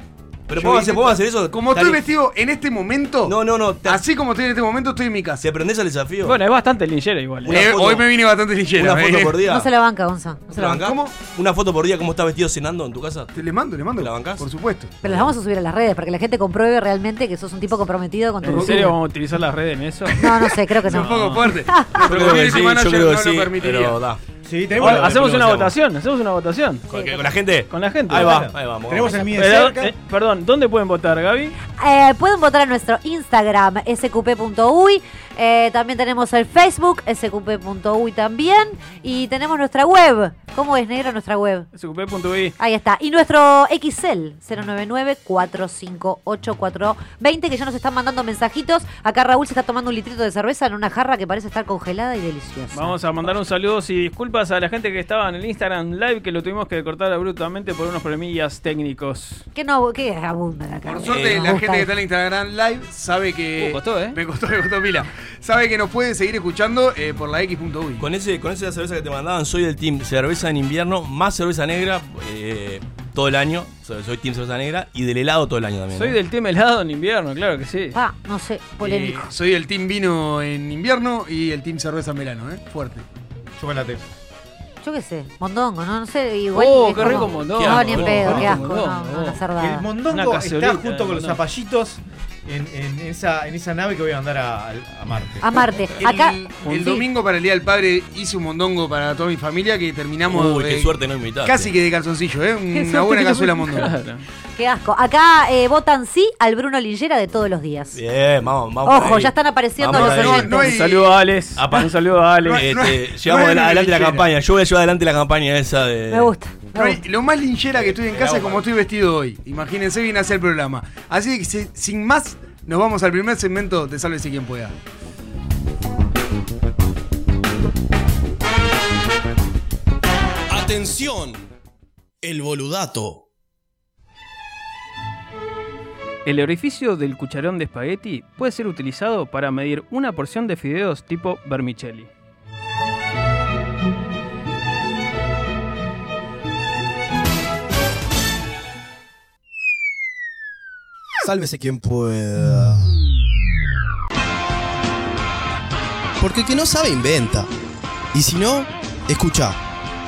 Pero yo podemos hacer, dije- podemos hacer eso. Como estoy Tani. vestido en este momento, No, no, no. te- así como estoy en este momento, estoy en mi casa. ¿Se prendés al desafío? Bueno, es bastante linchera igual. Una eh. Eh, foto- hoy me vine bastante ligero. una foto por día. No se la banca, Gonza. No se ¿Te la la banca. bancás? ¿Cómo? ¿Una foto por día cómo estás vestido cenando en tu casa? Te les mando, les mando. ¿Te la bancás? Por supuesto. Pero las vamos a subir a las redes para que la gente compruebe realmente que sos un tipo comprometido con tu ¿En rutina. serio vamos a utilizar las redes en eso? No, no sé, creo que Es un no. poco fuerte. Nuestro community manager no lo permitiría. pero da. Sí, tenemos. Bueno, la- hacemos una hacemos. votación, hacemos una votación. ¿Con, qué? ¿Con la gente? Con la gente. Ahí va, Claro. ahí vamos. Tenemos el mío de Pero, cerca. eh, perdón, ¿dónde pueden votar, Gaby? Eh, pueden votar a nuestro Instagram, sqp.uy. Eh, también tenemos el Facebook, sqp.uy también. Y tenemos nuestra web. ¿Cómo es, negro, nuestra web? Sucupé.bi. Ahí está. Y nuestro XL, 099-458-420, que ya nos están mandando mensajitos. Acá Raúl se está tomando un litrito de cerveza en una jarra que parece estar congelada y deliciosa. Vamos a mandar un saludo y disculpas a la gente que estaba en el Instagram Live que lo tuvimos que cortar abruptamente por unos problemillas técnicos. ¿Qué no? ¿Qué abundan acá? Por suerte, Eh, la Nos gente que está gusta. en Instagram Live sabe que. Uh, costó, ¿eh? Me costó, me costó pila. Sabe que nos puede seguir escuchando eh, por la X.uy. Con, ese, con esa cerveza que te mandaban, soy del team cerveza en invierno, más cerveza negra eh, todo el año. Soy, soy team cerveza negra y del helado todo el año también. Soy ¿eh? del tema helado en invierno, claro que sí. Ah, no sé, polémico. Eh, soy el team vino en invierno y el team cerveza en verano, ¿eh? Fuerte. Chocolate. Yo qué sé, mondongo, no, no sé, igual. Oh, es qué rico mondongo. No, ni en Qué pedo, asco, qué asco, mondongo. no, no, no, eh. El cerdada. Una mondongo caceolita, está junto con los mondongo. zapallitos en, en esa, en esa nave que voy a mandar a, a Marte. A Marte, El, acá. el sí. domingo para el Día del Padre hice un mondongo para toda mi familia que terminamos. Uy, qué eh, suerte no invitaste. Casi que de calzoncillo, ¿eh? Una buena cazuela mondongo. Claro. Qué asco. Acá eh, votan sí al Bruno Lingera de todos los días. Bien, Eh, vamos, vamos. Ojo, ahí. ya están apareciendo Vamos los ahí. oyentes. No Un hay- saludo a Alex. Apa. Un saludo a No Alex. hay- Este, no hay- llevamos no hay adelante la linchera. campaña. Yo voy a llevar adelante la campaña esa de. Me gusta. me No hay- gusta. Eh, lo más linchera que Eh, estoy en casa es como estoy vestido hoy. Imagínense, viene a hacer el programa. Así que si- sin más, nos vamos al primer segmento de Sálvese quien pueda. Atención, el boludato. El orificio del cucharón de espagueti puede ser utilizado para medir una porción de fideos tipo vermicelli. Sálvese quien pueda. Porque el que no sabe inventa. Y si no, escucha.